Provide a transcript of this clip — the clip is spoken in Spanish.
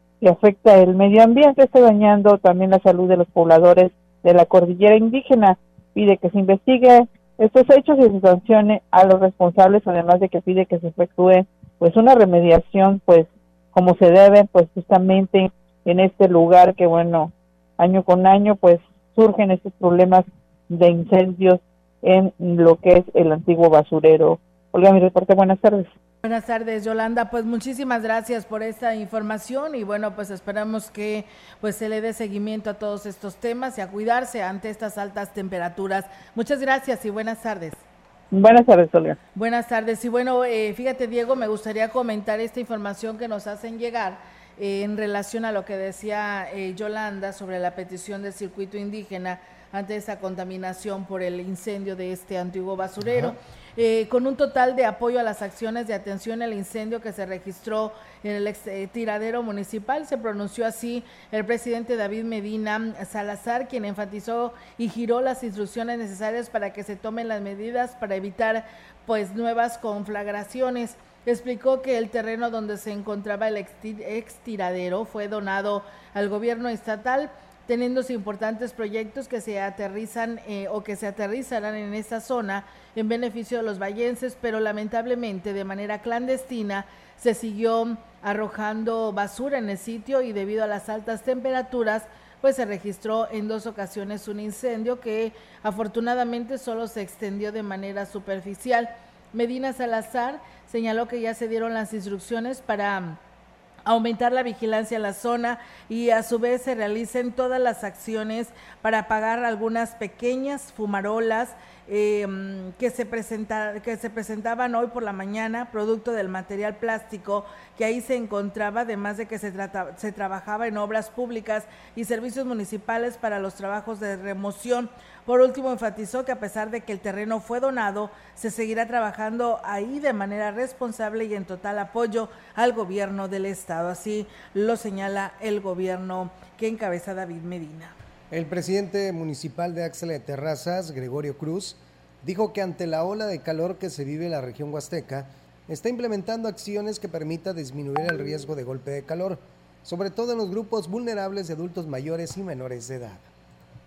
que afecta el medio ambiente está dañando también la salud de los pobladores de la cordillera indígena. Pide que se investigue estos hechos y se sancione a los responsables, además de que pide que se efectúe pues una remediación pues como se debe, pues justamente en este lugar que, bueno, año con año, pues surgen estos problemas de incendios en lo que es el antiguo basurero. Olga, mi reporte, buenas tardes. Buenas tardes, Yolanda. Pues muchísimas gracias por esta información y bueno, pues esperamos que pues se le dé seguimiento a todos estos temas y a cuidarse ante estas altas temperaturas. Muchas gracias y buenas tardes. Buenas tardes, Olga. Buenas tardes. Y bueno, eh, fíjate, Diego, me gustaría comentar esta información que nos hacen llegar eh, en relación a lo que decía eh, Yolanda sobre la petición del circuito indígena ante esa contaminación por el incendio de este antiguo basurero. Eh, con un total de apoyo a las acciones de atención al incendio que se registró en el ex, eh, tiradero municipal. Se pronunció así el presidente David Medina Salazar, quien enfatizó y giró las instrucciones necesarias para que se tomen las medidas para evitar pues nuevas conflagraciones explicó que el terreno donde se encontraba el ex tiradero fue donado al gobierno estatal teniéndose importantes proyectos que se aterrizan eh, o que se aterrizarán en esta zona en beneficio de los vallenses, pero lamentablemente de manera clandestina se siguió arrojando basura en el sitio y debido a las altas temperaturas, pues se registró en dos ocasiones un incendio que afortunadamente solo se extendió de manera superficial. Medina Salazar señaló que ya se dieron las instrucciones para aumentar la vigilancia en la zona y a su vez se realicen todas las acciones para apagar algunas pequeñas fumarolas eh, que, se que se presentaban hoy por la mañana, producto del material plástico que ahí se encontraba, además de que se, se trabajaba en obras públicas y servicios municipales para los trabajos de remoción. Por último, enfatizó que a pesar de que el terreno fue donado, se seguirá trabajando ahí de manera responsable y en total apoyo al gobierno del Estado. Así lo señala el gobierno que encabeza David Medina. El presidente municipal de Axel de Terrazas, Gregorio Cruz, dijo que ante la ola de calor que se vive en la región huasteca, está implementando acciones que permita disminuir el riesgo de golpe de calor, sobre todo en los grupos vulnerables de adultos mayores y menores de edad.